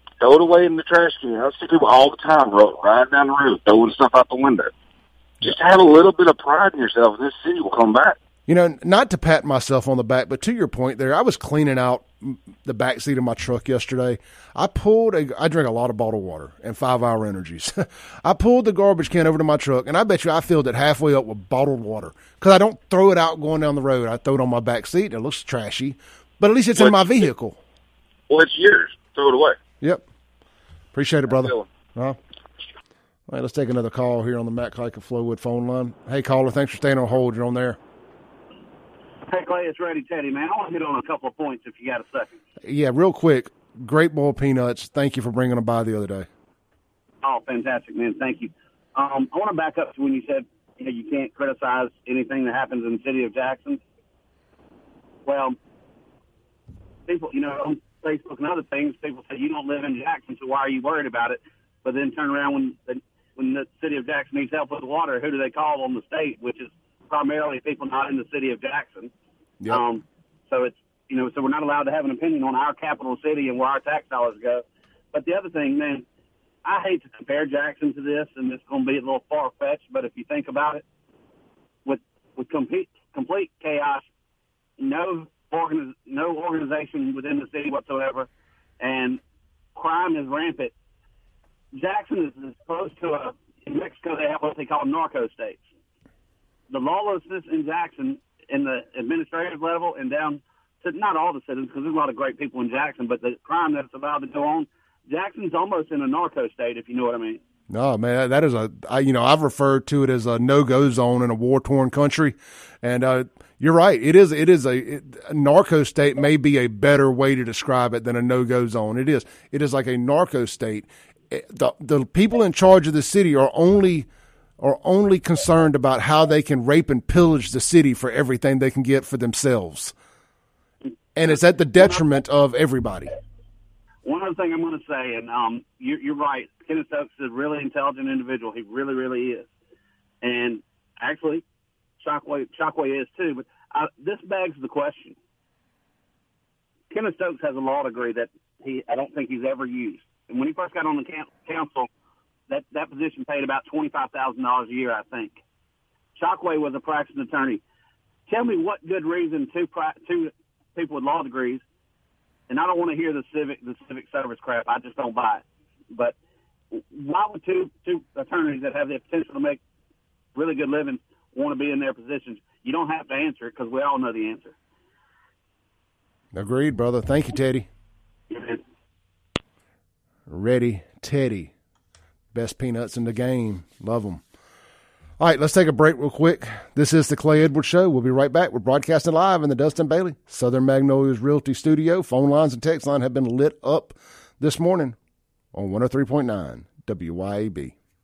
throw it away in the trash can. I see people all the time riding down the road throwing stuff out the window. Just have a little bit of pride in yourself, and this city will come back. You know, not to pat myself on the back, but to your point there, I was cleaning out the back seat of my truck yesterday. I pulled a, I drink a lot of bottled water and five hour energies. I pulled the garbage can over to my truck and I bet you I filled it halfway up with bottled water because I don't throw it out going down the road. I throw it on my back seat. It looks trashy, but at least it's well, in my vehicle. Well, it's yours. Throw it away. Yep. Appreciate it, brother. Uh, all right, let's take another call here on the Mac Haik Flowood phone line. Hey, caller, thanks for staying on hold. You're on there. Hey, Clay, it's Ready Teddy, man. I want to hit on a couple of points if you got a second. Yeah, real quick. great bowl peanuts. Thank you for bringing them by the other day. Oh, fantastic, man! Thank you. Um, I want to back up to when you said you know you can't criticize anything that happens in the city of Jackson. Well, people, you know, on Facebook and other things, people say you don't live in Jackson, so why are you worried about it? But then turn around when the, when the city of Jackson needs help with water, who do they call on the state, which is primarily people not in the city of Jackson. Yep. Um, so it's you know, so we're not allowed to have an opinion on our capital city and where our tax dollars go. But the other thing, man, I hate to compare Jackson to this, and it's going to be a little far fetched. But if you think about it, with with complete complete chaos, no organiz- no organization within the city whatsoever, and crime is rampant. Jackson is as close to a in Mexico. They have what they call narco states. The lawlessness in Jackson, in the administrative level, and down to not all the citizens, because there's a lot of great people in Jackson, but the crime that's allowed to go on, Jackson's almost in a narco state, if you know what I mean. No, man, that is a I, you know I've referred to it as a no go zone in a war torn country, and uh, you're right. It is it is a, it, a narco state may be a better way to describe it than a no go zone. It is it is like a narco state. It- the the people in charge of the city are only are only concerned about how they can rape and pillage the city for everything they can get for themselves, and it's at the detriment of everybody. One other thing I'm going to say, and um, you're, you're right. Kenneth Stokes is a really intelligent individual. He really, really is. And actually, Chokwe, is too. But uh, this begs the question. Kenneth Stokes has a law degree that he I don't think he's ever used. And when he first got on the council, that that position paid about twenty five thousand dollars a year, I think. Chokwe was a practicing attorney. Tell me what good reason two pri- two people with law degrees and I don't want to hear the civic the civic service crap. I just don't buy it. But why would two two attorneys that have the potential to make really good livings want to be in their positions? You don't have to answer it because we all know the answer. Agreed, brother. Thank you, Teddy. Ready, Teddy. Best peanuts in the game. Love them. All right, let's take a break real quick. This is the Clay Edwards Show. We'll be right back. We're broadcasting live in the Dustin Bailey Southern Magnolias Realty Studio. Phone lines and text line have been lit up this morning on 103.9 WYAB.